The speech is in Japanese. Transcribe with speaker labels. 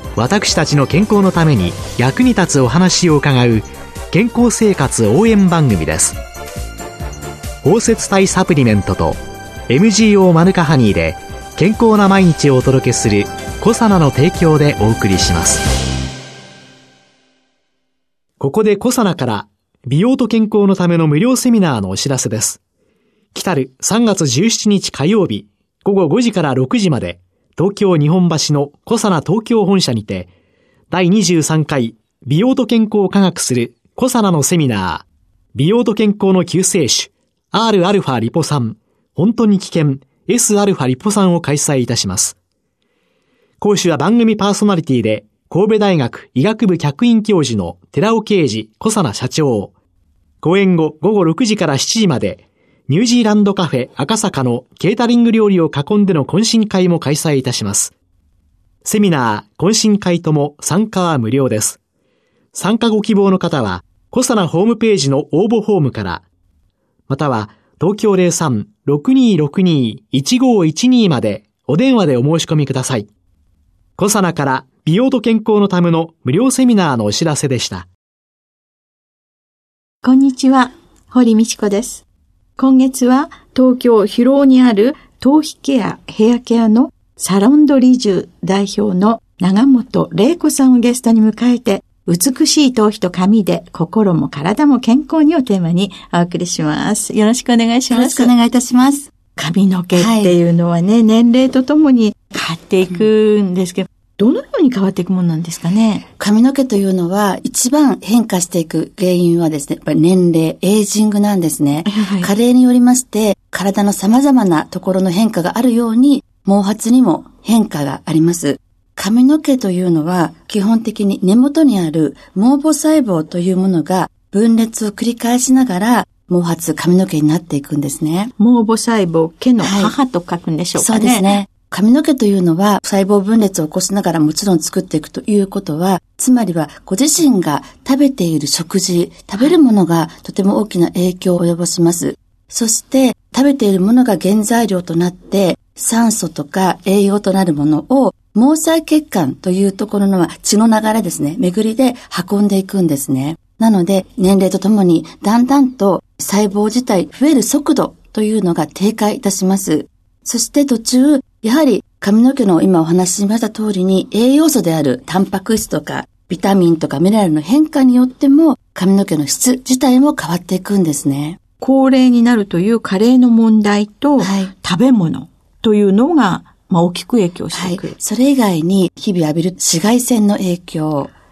Speaker 1: 私たちの健康のために役に立つお話を伺う健康生活応援番組です。包摂体サプリメントと MGO マヌカハニーで健康な毎日をお届けするコサナの提供でお送りします。ここでコサナから美容と健康のための無料セミナーのお知らせです。来たる3月17日火曜日午後5時から6時まで東京日本橋のコサナ東京本社にて第23回美容と健康を科学するコサナのセミナー。美容と健康の救世主 Rα リポ酸本当に危険 Sα リポ酸を開催いたします。講師は番組パーソナリティで神戸大学医学部客員教授の寺尾啓治小佐奈社長。講演後午後6時から7時までニュージーランドカフェ赤坂のケータリング料理を囲んでの懇親会も開催いたします。セミナー、懇親会とも参加は無料です。参加ご希望の方は、小佐奈ホームページの応募フォームから、または東京03-6262-1512までお電話でお申し込みください。コサナから美容と健康のための無料セミナーのお知らせでした。
Speaker 2: こんにちは、堀道子です。今月は東京広尾にある頭皮ケア、ヘアケアのサロンドリジュ代表の長本玲子さんをゲストに迎えて美しい頭皮と髪で心も体も健康にをテーマにお送りします。よろしくお願いします。
Speaker 3: よろしくお願いいたします。
Speaker 2: 髪の毛っていうのはね、はい、年齢とともに変わっていくんですけど、どのように変わっていくものなんですかね？
Speaker 3: 髪の毛というのは一番変化していく原因はですね、やっぱり年齢、エイジングなんですね。はい、加齢によりまして、体の様々なところの変化があるように、毛髪にも変化があります。髪の毛というのは基本的に根元にある毛母細胞というものが分裂を繰り返しながら毛髪、髪の毛になっていくんですね。
Speaker 2: 毛母細胞、毛の母と書くんでしょうか
Speaker 3: ね、はい、そうですね。髪の毛というのは細胞分裂を起こしながらもちろん作っていくということは、つまりはご自身が食べている食事、食べるものがとても大きな影響を及ぼします。そして食べているものが原材料となって酸素とか栄養となるものを毛細血管というところのは血の流れですね、巡りで運んでいくんですね。なので、年齢とともにだんだんと細胞自体増える速度というのが低下いたします。そして途中、やはり髪の毛の今お話ししました通りに栄養素であるタンパク質とかビタミンとかミネラルの変化によっても髪の毛の質自体も変わっていくんですね。
Speaker 2: 高齢になるという加齢の問題と、はい、食べ物というのがまあ、大きく影響してくる、
Speaker 3: はい。それ以外に日々浴びる紫外線の影響。